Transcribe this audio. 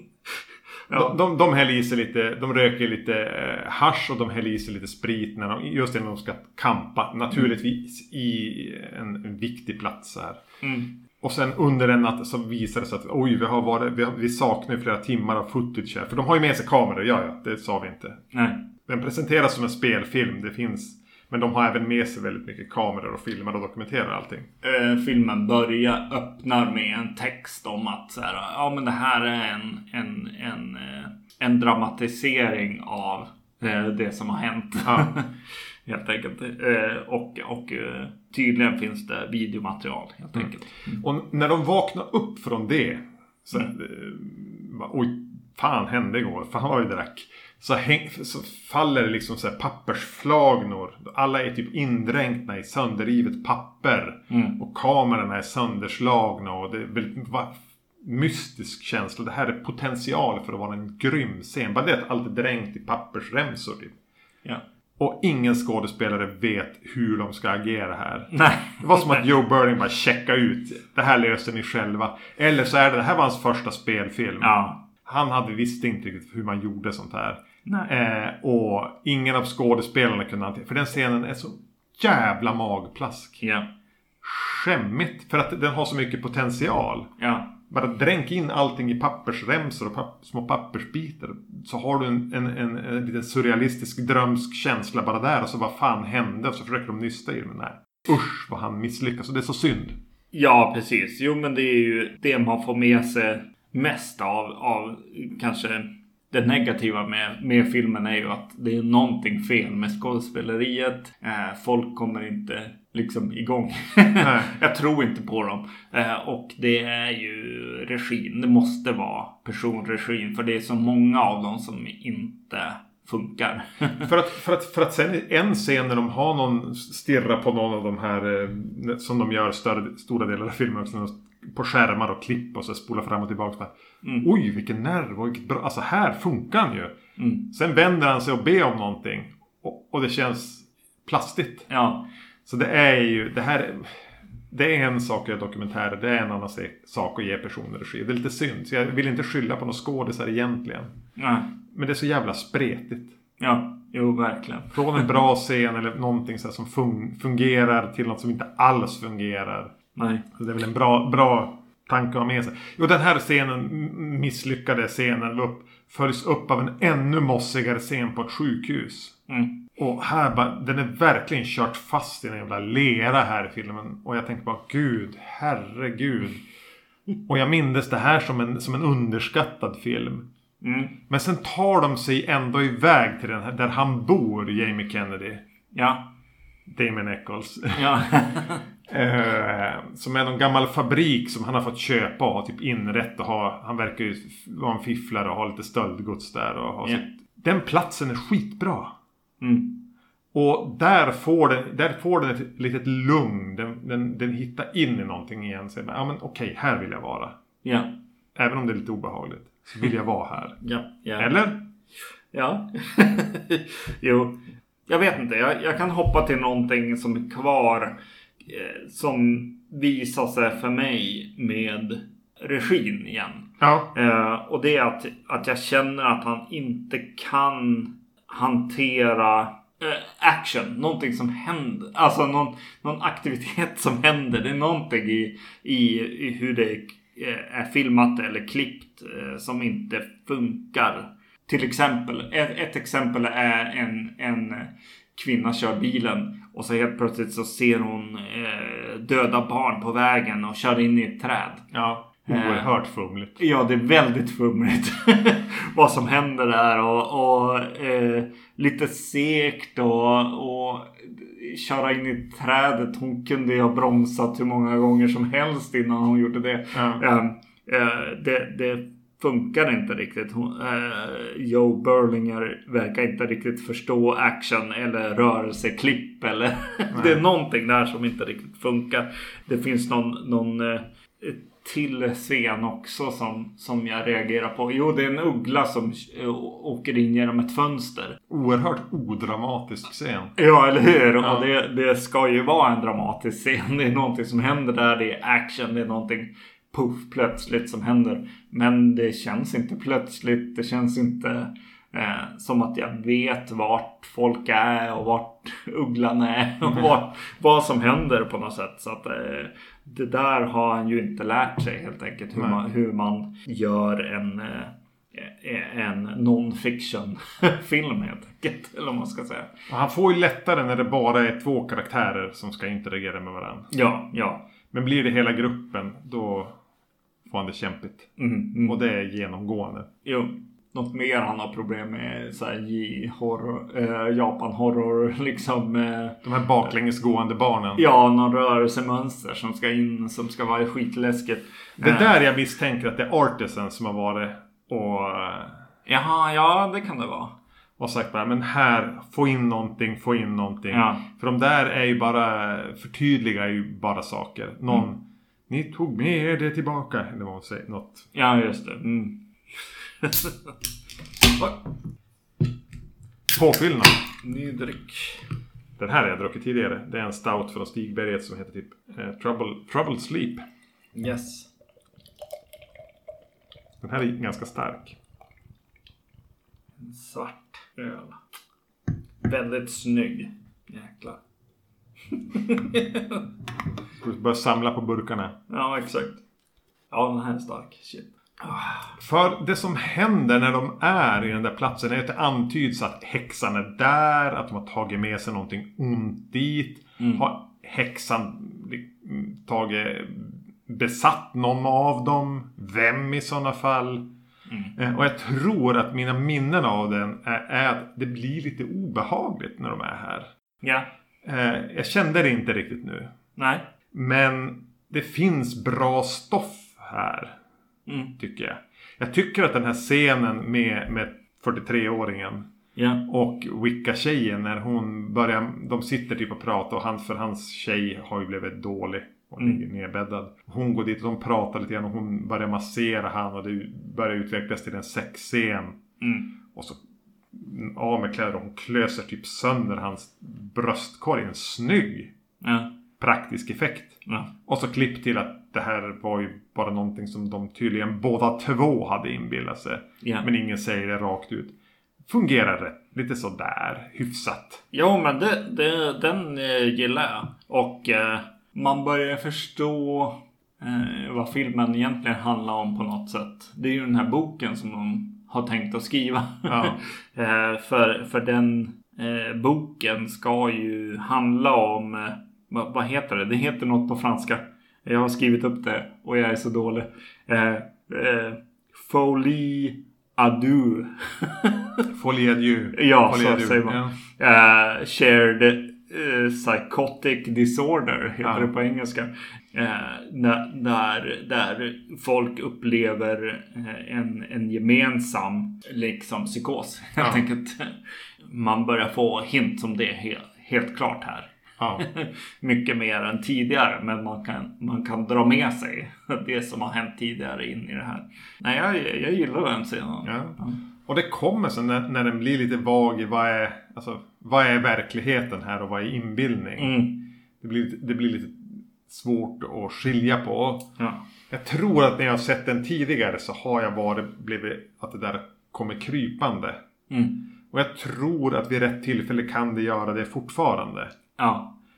De, de, de häller i sig lite, de röker lite eh, hasch och de häller i sig lite sprit när de, just innan de ska kampa. Naturligtvis i en, viktig plats här. Mm. Och sen under en natt så visar det sig att oj, vi, har varit, vi, har, vi saknar flera timmar av footage här. För de har ju med sig kameror, ja ja, det sa vi inte. Nej. Den presenteras som en spelfilm, det finns. Men de har även med sig väldigt mycket kameror och filmar och dokumenterar allting. Eh, filmen börjar, öppnar med en text om att så här, ja men det här är en, en, en, eh, en dramatisering av eh, det som har hänt. Ja. helt enkelt. Eh, och och eh, tydligen finns det videomaterial helt enkelt. Och när de vaknar upp från det. Så, Mm. eh, oj, fan hände igår. Fan vad vi drack. Så, häng, så faller det liksom så pappersflagnor. Alla är typ indränkta i sönderrivet papper. Mm. Och kamerorna är sönderslagna. Och det är väldigt mystisk känsla. Det här är potential för att vara en grym scen. Bara det att allt är dränkt i pappersremsor. Typ. Ja. Och ingen skådespelare vet hur de ska agera här. Nej. Det var som att Joe Burning bara checka ut. Det här löser ni själva. Eller så är det, det här var hans första spelfilm. Ja. Han hade visste inte riktigt hur man gjorde sånt här. Eh, och ingen av skådespelarna kunde hantera. För den scenen är så jävla magplask. Ja. Skämmigt. För att den har så mycket potential. Ja. Bara dränk in allting i pappersremsor och papp små pappersbitar. Så har du en, en, en, en lite surrealistisk drömsk känsla bara där. Och så vad fan hände? Och så försöker de nysta i det. Men nej. Usch vad han misslyckas. Och det är så synd. Ja, precis. Jo, men det är ju det man får med sig mest av, av kanske det negativa med, med filmen är ju att det är någonting fel med skådespeleriet. Eh, folk kommer inte liksom igång. Jag tror inte på dem. Eh, och det är ju regin. Det måste vara personregin. För det är så många av dem som inte funkar. För att, för, att, för att sen en scen när de har någon stirra på någon av de här eh, som de gör större, stora delar av filmen också. På skärmar och klipp och så spolar fram och tillbaka. Bara, Oj vilken nerv och vilket bra. Alltså här funkar han ju. Mm. Sen vänder han sig och ber om någonting. Och, och det känns plastigt. Ja, Så det är ju det här. är- det är en sak att göra dokumentärer. Det är en annan sak att ge personer regi. Det är lite synd. Så jag vill inte skylla på några skådisar egentligen. Nej. Men det är så jävla spretigt. Ja, jo verkligen. Från en bra scen eller någonting så som fun fungerar till något som inte alls fungerar. Nej. Så det är väl en bra, bra tanke att ha med sig. Jo, den här scenen, misslyckade scenen, upp, följs upp av en ännu mossigare scen på ett sjukhus. Mm. Och här bara, den är verkligen kört fast i en jävla lera här i filmen. Och jag tänkte bara, gud, herregud. Och jag mindes det här som en, som en underskattad film. Mm. Men sen tar de sig ändå iväg till den här, där han bor, Jamie Kennedy. Ja. Damon Eccles. Ja. Eh, som är någon gammal fabrik som han har fått köpa och ha typ inrätt och ha. Han verkar ju vara en fifflare och ha lite stöldgods där och ha Ja. sitt. Den platsen är skitbra. Mm. Och där får den, där får den ett litet lugn. Den, den, den hittar in i någonting igen. Så, ja men okej, här vill jag vara. Ja. Även om det är lite obehagligt. Så vill jag vara här. Ja. ja. Eller? Ja. jo. Jag vet inte. Jag, jag kan hoppa till någonting som är kvar. Eh, som visar sig för mig med regin igen. Ja. Eh, och det är att, att jag känner att han inte kan hantera eh, action. Någonting som händer. Alltså någon, någon aktivitet som händer. Det är någonting i, i, i hur det eh, är filmat eller klippt eh, som inte funkar. Till exempel, ett, ett exempel är en, en kvinna kör bilen och så helt plötsligt så ser hon eh, döda barn på vägen och kör in i ett träd. Ja. Oerhört fumligt. Ja, det är väldigt fumligt vad som händer där och, och eh, lite segt och, och köra in i trädet. Hon kunde ju ha bromsat hur många gånger som helst innan hon gjorde det. Ja. Eh, eh, det, det funkar inte riktigt. Hon, eh, Joe Berlinger verkar inte riktigt förstå action eller rörelseklipp eller det är någonting där som inte riktigt funkar. Det finns någon, någon eh, till scen också som, som jag reagerar på. Jo, det är en uggla som eh, åker in genom ett fönster. Oerhört odramatisk scen. Ja, eller hur? Ja. Och det, det ska ju vara en dramatisk scen. Det är någonting som händer där. Det är action. Det är någonting puff plötsligt som händer. Men det känns inte plötsligt. Det känns inte eh, som att jag vet vart folk är och vart ugglan är och vad, vad som händer på något sätt. Så att eh, det där har han ju inte lärt sig helt enkelt. Hur, man, hur man gör en eh, en non-fiction film helt enkelt. Eller vad man ska säga. Och han får ju lättare när det bara är två karaktärer som ska interagera med varandra. Ja, ja. Men blir det hela gruppen då det kämpigt. Mm, mm. Och det är genomgående. Jo. Något mer han har problem med så här J-horror, eh, Japan-horror liksom. Eh, De här baklängesgående barnen. ja, någon rörelsemönster som ska in som ska vara skitläskigt. Det Eh, där jag misstänker att det är Artisan som har varit och, Jaha, ja det kan det vara. och sagt bara men här, få in någonting, få in någonting. Ja. För de där är ju bara, förtydligar ju bara saker. Någon, Mm. Ni tog med er det tillbaka. Eller vad man säger, något. Ja, just det. Mm. Påfyllnad. Ny dryck. Den här har jag druckit tidigare. Det är en stout från Stigberget som heter typ eh, Trouble, Troubled Sleep. Yes. Den här är ganska stark. Svart öl. Väldigt snygg. Jäklar. Börja samla på burkarna. Ja, exakt. Ja, den här är stark. Shit. För det som händer när de är i den där platsen är att det antyds att häxan är där, att de har tagit med sig någonting ont dit. Har häxan mm, tagit besatt någon av dem? Vem i sådana fall? Eh, Och jag tror att mina minnen av den är, är att det blir lite obehagligt när de är här. Ja. Eh, Jag kände det inte riktigt nu. Nej. Men det finns bra stoff här. Mm. Tycker jag. Jag tycker att den här scenen med, med 43-åringen Ja. och Wicca-tjejen när hon börjar, de sitter typ och pratar och han, för hans tjej har ju blivit dålig och Mm. ligger nedbäddad. Hon går dit och de pratar lite grann och hon börjar massera han och det börjar utvecklas till en sexscen. Mm. Och så av med kläder och hon klöser typ sönder hans bröstkorg. En snygg Ja. praktisk effekt. Ja. Och så klipp till att det här var ju bara någonting som de tydligen båda två hade inbillat sig. Ja. Men ingen säger det rakt ut. Fungerar rätt. Lite sådär. Hyfsat. Jo, men det, det, den eh, gillar jag. Och eh, man börjar förstå eh, vad filmen egentligen handlar om på något sätt. Det är ju den här boken som de har tänkt att skriva. Ja. eh, för, för den eh, boken ska ju handla om, eh, vad, vad heter det? Det heter något på franska. Jag har skrivit upp det och jag är så dålig. Eh, eh, Folie Adu. Folie adieu. Ja, Folie så adieu. säger man. Ja. Eh, shared eh, Psychotic Disorder heter Ja. det på engelska. Eh, när, där, där folk upplever eh, en, en gemensam liksom, psykos. Helt Ja. enkelt. Man börjar få hint om det helt, helt klart här. Ja. Mycket mer än tidigare. Men man kan, man kan dra med sig det som har hänt tidigare in i det här. Nej, jag, jag gillar den scenen. Ja. Och det kommer sen när, när den blir lite vag i vad är, alltså, vad är verkligheten här och vad är inbildning. Mm. Det, blir, det blir lite svårt att skilja på. Ja. Jag tror att när jag har sett den tidigare så har jag varit, blivit att det där kommer krypande. Mm. Och jag tror att vid rätt tillfälle kan det göra det fortfarande. Ja.